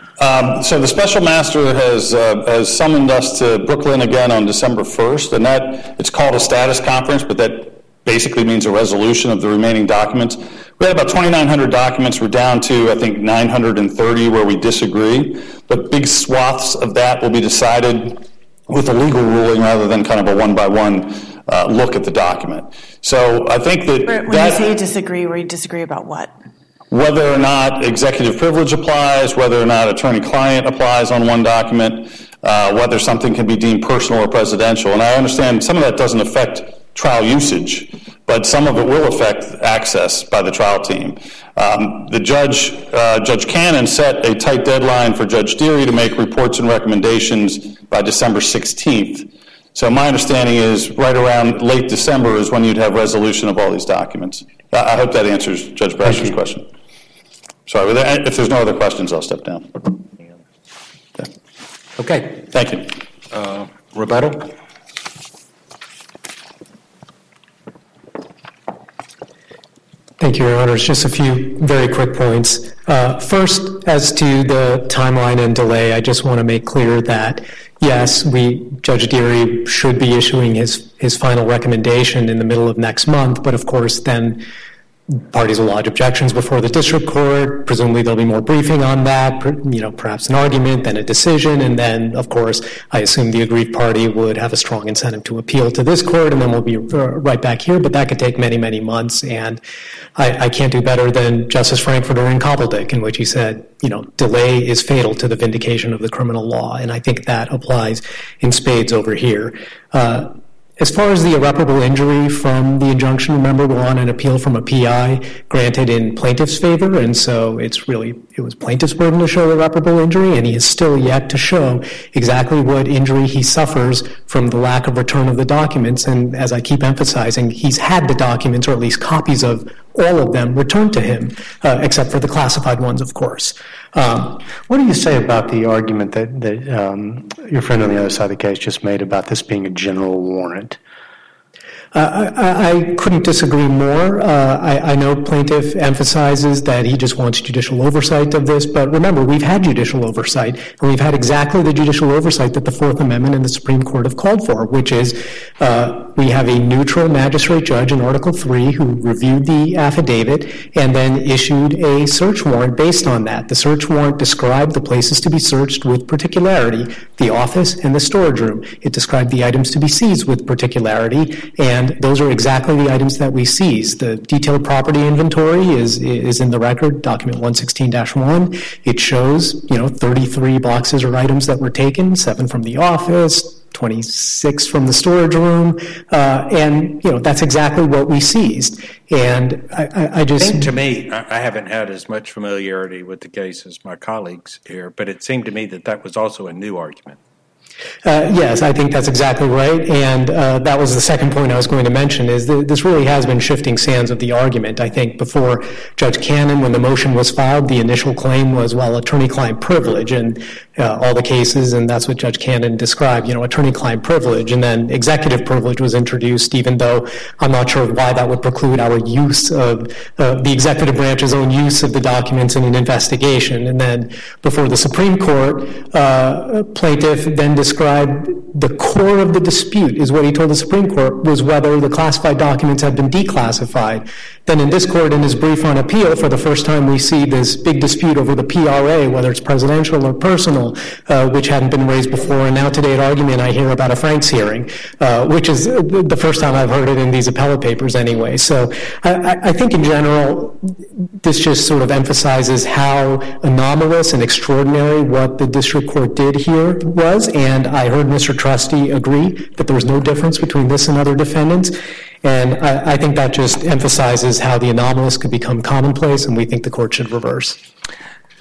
Um, So the special master has, uh, has summoned us to Brooklyn again on December 1st, and that, it's called a status conference, but that basically means a resolution of the remaining documents. We had about 2,900 documents, we're down to, I think, 930 where we disagree, but big swaths of that will be decided with a legal ruling rather than kind of a one-by-one uh, look at the document. So I think that When you say you disagree, we disagree about what? whether or not executive privilege applies, whether or not attorney-client applies on one document, uh, whether something can be deemed personal or presidential. And I understand some of that doesn't affect trial usage, but some of it will affect access by the trial team. Um, The judge, uh, Judge Cannon, set a tight deadline for Judge Dearie to make reports and recommendations by December 16th. So my understanding is right around late December is when you'd have resolution of all these documents. I I hope that answers Judge Brasher's question. Sorry, with that- if there's no other questions, I'll step down. Okay. Okay, Thank you. uh, rebuttal? Thank you, Your Honors. Just a few very quick points. Uh, First, as to the timeline and delay, I just want to make clear that, yes, we, Judge Dearie should be issuing his, his final recommendation in the middle of next month, but of course, then parties will lodge objections before the district court. Presumably, there'll be more briefing on that, you know, perhaps an argument, then a decision, and then, of course, I assume the aggrieved party would have a strong incentive to appeal to this court, and then we'll be uh, right back here. But that could take many, many months, and I, I can't do better than Justice Frankfurter in Cobbledick, in which he said, you know, delay is fatal to the vindication of the criminal law, and I think that applies in spades over here. Uh, As far as the irreparable injury from the injunction, remember we're on an appeal from a PI granted in plaintiff's favor, and so it's really it was plaintiff's burden to show irreparable injury, and he is still yet to show exactly what injury he suffers from the lack of return of the documents. And as I keep emphasizing, he's had the documents, or at least copies of all of them, returned to him, uh, except for the classified ones, of course. Um, what do you say about the argument that, that um, your friend on the other side of the case just made about this being a general warrant? Uh, I, I, couldn't disagree more. Uh, I, I, know plaintiff emphasizes that he just wants judicial oversight of this, but remember, we've had judicial oversight, and we've had exactly the judicial oversight that the Fourth Amendment and the Supreme Court have called for, which is uh, we have a neutral magistrate judge in Article 3 who reviewed the affidavit and then issued a search warrant based on that. The search warrant described the places to be searched with particularity, the office and the storage room. It described the items to be seized with particularity, and those are exactly the items that we seized. The detailed property inventory is, is in the record, document 116-1. It shows, you know, 33 boxes or items that were taken, seven from the office, 26 from the storage room, uh, and you know that's exactly what we seized. And I, I, I just to me, I haven't had as much familiarity with the case as my colleagues here, but it seemed to me that that was also a new argument. Uh, yes, I think that's exactly right, and uh, that was the second point I was going to mention. Is that this really has been shifting sands of the argument? I think before Judge Cannon, when the motion was filed, the initial claim was well, attorney-client privilege, and uh, all the cases, and that's what Judge Cannon described. You know, attorney-client privilege, and then executive privilege was introduced. Even though I'm not sure why that would preclude our use of uh, the executive branch's own use of the documents in an investigation, and then before the Supreme Court, uh, plaintiff then described the core of the dispute is what he told the Supreme Court was whether the classified documents had been declassified. Then in this court, in his brief on appeal, for the first time we see this big dispute over the PRA, whether it's presidential or personal, uh, which hadn't been raised before. And now today at argument, I hear about a Franks hearing, uh, which is the first time I've heard it in these appellate papers anyway. So I, I think in general, this just sort of emphasizes how anomalous and extraordinary what the district court did here was. And I heard Mr. Trusty agree that there was no difference between this and other defendants. And I, I think that just emphasizes how the anomalous could become commonplace, and we think the court should reverse.